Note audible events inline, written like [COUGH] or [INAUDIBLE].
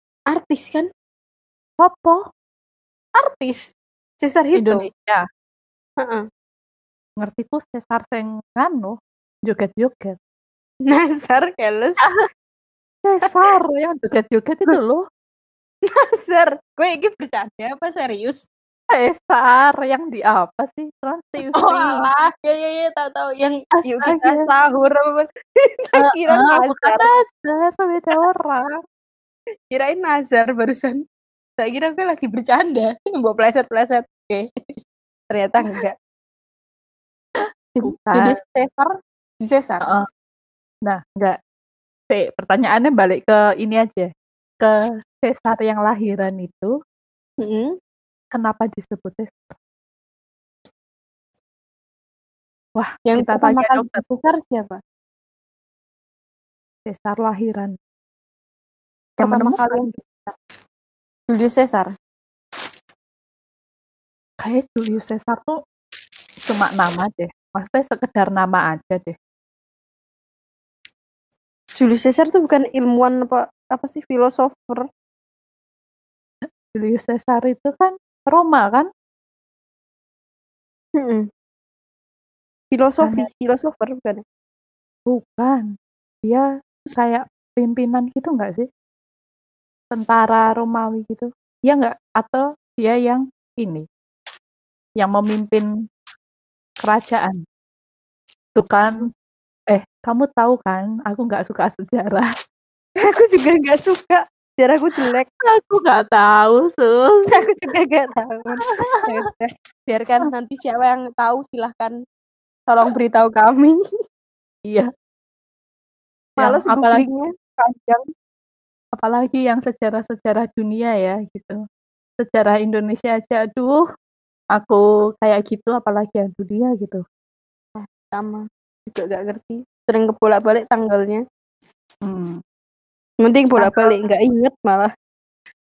Artis kan? Apa? Artis, Cesar Hito. Indonesia. Heeh. Ngertiku Cesar sing nganu, [LAUGHS] joget-joget. Nasar keles. [LAUGHS] Cesar yang joget-joget itu loh. Nasar. Gue ini bercanda apa serius? Cesar yang di apa sih? Trans TV. Oh alah, ya ya ya tahu tahu yang yuk kita Astaga. Eh, sahur apa [LAUGHS] Kita Heeh, kira Ah, bukan Nazar, Nazar, beda orang. kirain Nazar barusan. Tak kira gue lagi bercanda, [LAUGHS] buat pleset-pleset. Oke. [LAUGHS] Ternyata enggak. Bukan. Jadi Cesar, Cesar. Heeh. Nah, enggak. T, pertanyaannya balik ke ini aja. Ke Cesar yang lahiran itu, Mm-hmm. Heeh. kenapa disebut Cesar? Wah, Yang kita pertama tanya kali dokter Cesar siapa? Cesar lahiran. Yang pertama Temenmu kali yang Cesar. Julius Cesar. Kayak Julius Caesar tuh cuma nama deh. Maksudnya sekedar nama aja deh. Julius Caesar tuh bukan ilmuwan apa apa sih filosofer? Julius Caesar itu kan Roma kan? Heeh. Filosofi, filosofer bukan? [LAUGHS] Bukan. Dia kayak pimpinan gitu enggak sih? Tentara Romawi gitu. Dia enggak atau dia yang ini yang memimpin kerajaan. Tuh kan eh kamu tahu kan aku nggak suka sejarah. aku juga nggak suka. Sejarahku jelek. Aku nggak tahu, Sus. aku juga gak [LAUGHS] tahu Ya udah, biarkan nanti siapa yang tahu silahkan tolong beritahu kami Iya. males Yang apalagi googlingnya Ya, panjang apalagi yang sejarah-sejarah dunia ya gitu. Sejarah Indonesia aja aduh aku kayak gitu apalagi yang dunia gitu. sama juga gak ngerti sering kebolak balik tanggalnya Hmm. mending bolak balik nggak inget malah